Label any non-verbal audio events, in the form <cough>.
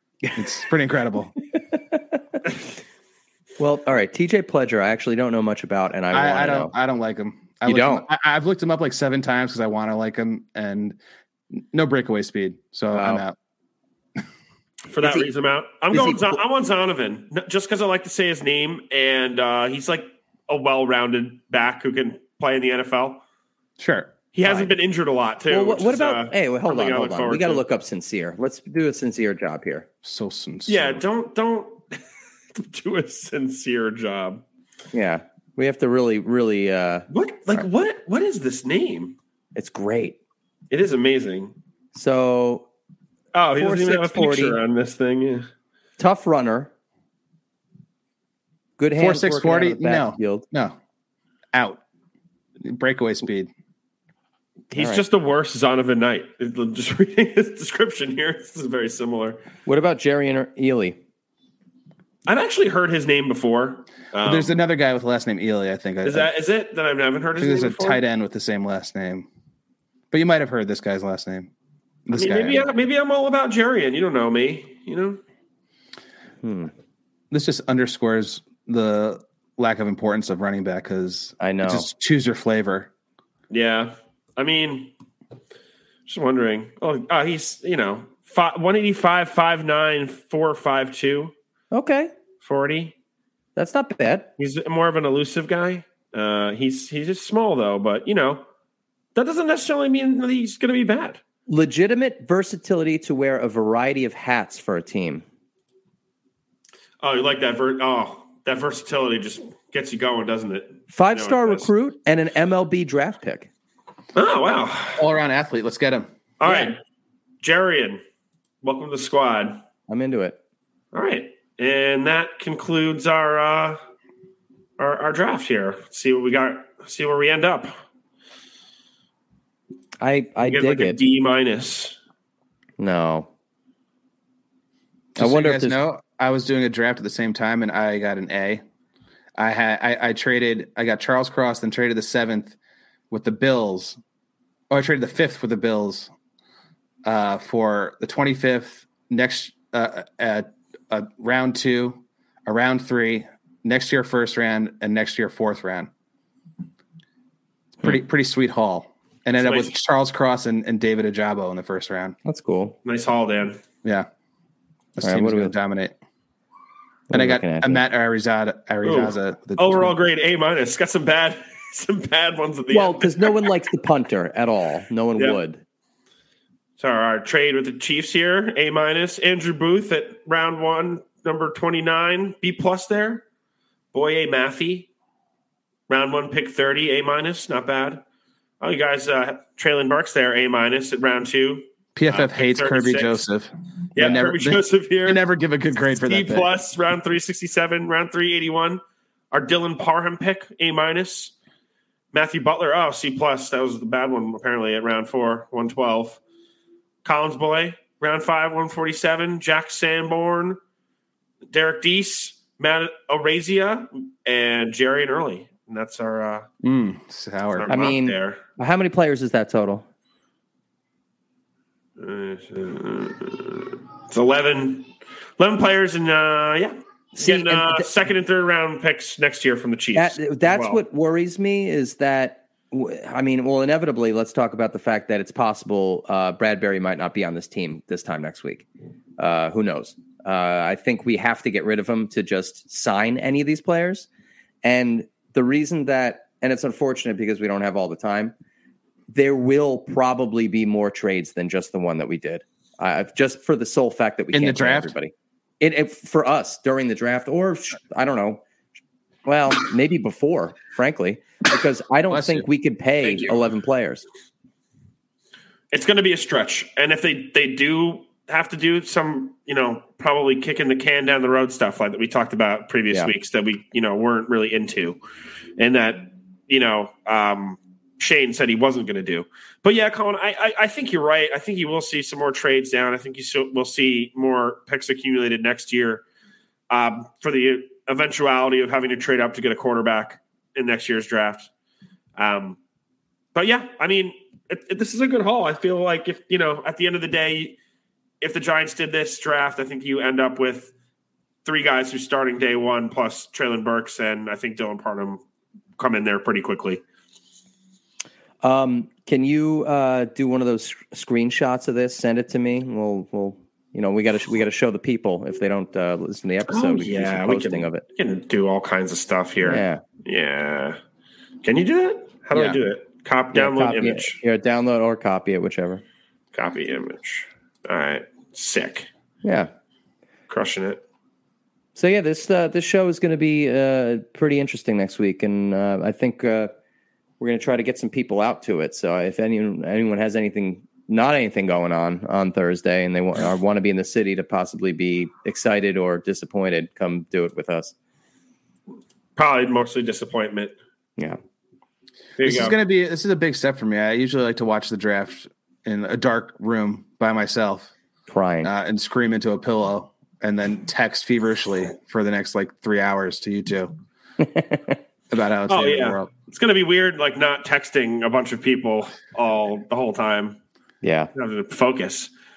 It's pretty incredible. Well, all right. TJ Pledger, I actually don't know much about, and I, want I, I to don't. know. I don't like him. I You looked him- don't? I, I've looked him up like seven times because I want to like him, and no breakaway speed. So I'm Wow. out. For that Is he- reason, I'm out. I'm is going. he- Zon- I'm on Zonovan n- just because I like to say his name, and uh, he's like a well-rounded back who can play in the NFL. Sure. He Fine. hasn't been injured a lot too. Well, what, which what is, about? uh, hey, well, hold something on, I hold look on. We forward got to to. look up sincere. Let's do a sincere job here. So sincere. Yeah, don't don't <laughs> do a sincere job. Yeah, we have to really, really. uh What like what what is this name? It's great. It is amazing. So Oh, he Four, doesn't even have a six, 40. picture on this thing. Yeah. tough runner. Good hands. Four six working out of forty. the No. backfield. No. Out. Breakaway speed. He's All right. just the worst Zonovan Knight. It- <laughs> Just reading his description here, this is very similar. What about Jerry and Ely? I've actually heard his name before. Um, There's another guy with the last name Ely. I think. I- is that is it that I haven't heard I his name think there's a before? tight end with the same last name, but you might have heard this guy's last name. This I mean, guy. maybe, I, maybe I'm all about Jerry, and you don't know me. You know, this just underscores the lack of importance of running back because I know. Just choose your flavor. yeah. I mean, just wondering. Oh, uh, he's you know fi 185, 59, 452, Okay, 40. that's not bad. He's more of an elusive guy. Uh, he's he's just small though, but you know that doesn't necessarily mean that he's going to be bad. Legitimate versatility to wear a variety of hats for a team. Oh, you like that? Ver- oh, that versatility just gets you going, doesn't it? Five star does. recruit and an MLB draft pick. Oh wow! All around athlete. Let's get him. All Yeah. right, Jarian, welcome to the squad. I'm into it. All right, and that concludes our uh, our, our draft here. See what we got. See where we end up. I I We get dig like a it. D minus. no, Just I wonder so you if guys there's- know. I was doing a draft at the same time, and I got an A. I had I, I traded. I got Charles Cross, then traded the seventh with the Bills. Oh, I traded the fifth with the Bills uh, for the twenty fifth next uh, uh, uh, round two, a round three next year first round, and next year fourth round. Hmm. It's pretty pretty sweet haul. And ended up Nice. with Charles Cross and, and David Ajabo in the first round. that's cool. Nice haul, Dan. Yeah. This All right, team's what do going we- to dominate. are And I we got looking at a here? Matt Arizada. Arizaza with uh, the Overall grade A minus. Got some bad <laughs> some bad ones at the Well, end. because no one likes the punter at all. No one Yeah. would. So our trade with the Chiefs here, A minus. Andrew Booth at round one, number twenty nine, B plus there. Boye Maffey, round one pick thirty, A minus, not bad. Oh, you guys, uh, Traylon Burks there, A minus at round two. PFF Uh, hates Kirby 36. Joseph. Yeah, They never- Kirby they- Joseph They here. never give a good grade for B that. pick. plus, round three sixty seven, round three eighty one. Our Dylan Parham pick, A minus. Matthew Butler, oh C plus. That was the bad one apparently at round four, one twelve. Collins Boy, round five, one forty seven. Jack Sanborn, Derek Deese, Matt Orazia, and Jerry and Early. And that's our, uh, Mm, our sour. I mock mean- there. How many players is that total? Uh, It's 11, 11 players, and uh, yeah, See, getting and uh, th- second and third round picks next year from the Chiefs. That, that's Well, what worries me is that w- I mean, well, inevitably, let's talk about the fact that it's possible uh, Bradbury might not be on this team this time next week. Uh, who knows? Uh, I think we have to get rid of him to just sign any of these players. And the reason that, and it's unfortunate because we don't have all the time, there will probably be more trades than just the one that we did. Uh, just for the sole fact that we In the can't play draft? everybody. It, it for us during the draft, or sh- I don't know. Well, maybe before, frankly, because I don't Bless think you. we could pay Thank you. eleven players. it's going to be a stretch, and if they they do have to do some, you know, probably kicking the can down the road stuff like that we talked about previous Yeah. weeks that we you know weren't really into, and that you know um, Shane said he wasn't going to do. But yeah, Colin, I, I I think you're right. I think you will see some more trades down. I think you so, will see more picks accumulated next year. um, for the eventuality of having to trade up to get a quarterback in next year's draft. Um, but yeah, I mean, it, it- this is a good haul. I feel like if you know, at the end of the day, if the Giants did this draft, I think you end up with three guys who's starting day one plus Traylon Burks and I think Dylan Parham come in there pretty quickly. Um, can you uh, do one of those sc- screenshots of this? Send it to me. We'll we'll you know we got to we got to show the people if they don't uh, listen to the episode. Oh, we can do yeah, some we posting can- of it. You can do all kinds of stuff here. Yeah, Yeah. Can you do that? How do I Yeah. do it? Cop Yeah, download copy it. image. Yeah, download or copy it, whichever. Copy image. All right. Sick. Yeah. Crushing it. So yeah, this uh, this show is going to be uh, pretty interesting next week, and uh, I think uh, we're going to try to get some people out to it. So if anyone anyone has anything, not anything going on on Thursday, and they want, or want to be in the city to possibly be excited or disappointed, come do it with us. Probably mostly disappointment. Yeah. There This you is go. gonna be this is a big step for me. I usually like to watch the draft in a dark room by myself crying. uh, and scream into a pillow and then text feverishly for the next like three hours to you <laughs> two about how it's Oh, the end of yeah. the world. it's gonna be weird, like not texting a bunch of people all the whole time, yeah. having to focus.